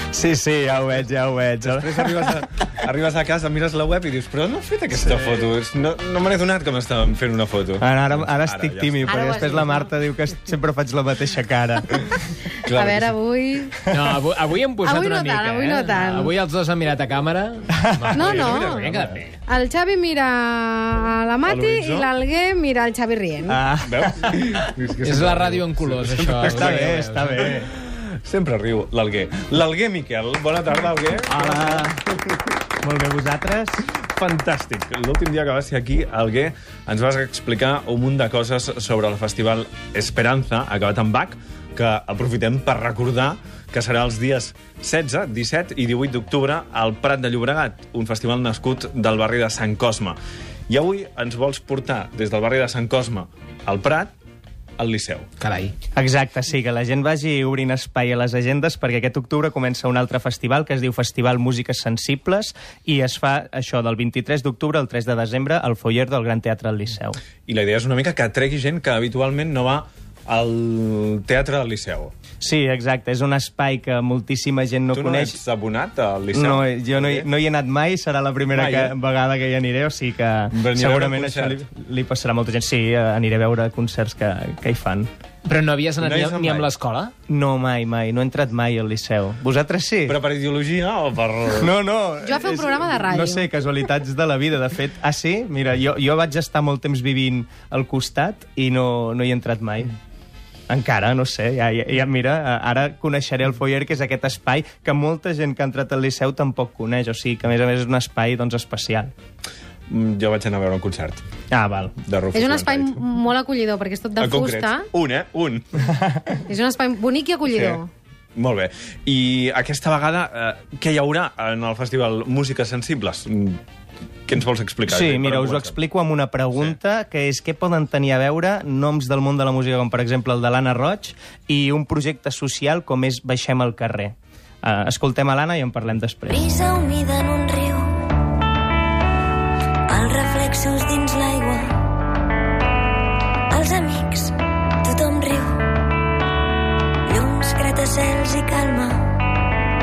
Sí, sí, ja ho veig, ja ho veig. Després arribes a, arribes a casa, mires la web i dius però no he fet aquesta sí. foto. No, no me n'he donat que m'estàvem fent una foto. Ara, ara, ara estic ja tímid, Ara perquè has després la no? Marta diu que sempre faig la mateixa cara. Clar a veure, avui... No, avui, avui hem posat Avui no una tant, mica, avui eh? no tant. Avui els dos han mirat a càmera. No, no. Bé. El Xavi mira a la Mati i l'Alguer mira el Xavi rient. Ah, Veus? És, que És la ràdio en colors, això. està bé, està bé. Sempre riu, l'Alguer. L'Alguer, Miquel. Bona tarda, Alguer. Hola. Molt bé, vosaltres? Fantàstic. L'últim dia que vas ser aquí, Alguer, ens vas explicar un munt de coses sobre el festival Esperanza, acabat amb Bach, que aprofitem per recordar que serà els dies 16, 17 i 18 d'octubre al Prat de Llobregat, un festival nascut del barri de Sant Cosme. I avui ens vols portar des del barri de Sant Cosme al Prat, al Liceu. Carai. Exacte, sí, que la gent vagi obrint espai a les agendes perquè aquest octubre comença un altre festival que es diu Festival Músiques Sensibles i es fa això del 23 d'octubre al 3 de desembre al foyer del Gran Teatre del Liceu. I la idea és una mica que tregui gent que habitualment no va al Teatre del Liceu. Sí, exacte, és un espai que moltíssima gent no tu no coneix. ets abonat al Liceu? No, jo no hi, no hi he anat mai, serà la primera Mai, que, eh? vegada que hi aniré, o sigui que Venir a segurament això li, li passarà a molta gent. Sí, aniré a veure concerts que, que hi fan. Però no havies anat No ni, ni amb l'escola? No, mai, mai, no he entrat mai al Liceu. Vosaltres sí? Però per ideologia o per... No, no. Jo a fer un és- programa de ràdio. No sé, casualitats de la vida, de fet. Ah, sí? Mira, jo, jo vaig estar molt temps vivint al costat i no, no hi he entrat mai. Encara, no sé, ja, ja, ja mira, ara coneixeré el foyer, que és aquest espai que molta gent que ha entrat al Liceu tampoc coneix, o sigui que a més a més és un espai doncs, especial. Mm, Jo vaig anar a veure un concert Ah, val. de Rufus És un espai Wainwright. molt acollidor, perquè és tot de En concret, fusta. un, eh? Un. És un espai bonic i acollidor. Molt bé. I aquesta vegada, eh, què hi haurà en el festival Músiques Sensibles? Mm, Què ens vols explicar? Sí, mira, us ho explico amb una pregunta, sí. que és què poden tenir a veure noms del món de la música, com per exemple el de l'Anna Roig, i un projecte social com és Baixem al carrer. Uh, escoltem a l'Anna i en parlem després. Brisa humida en un riu Gratacels i calma.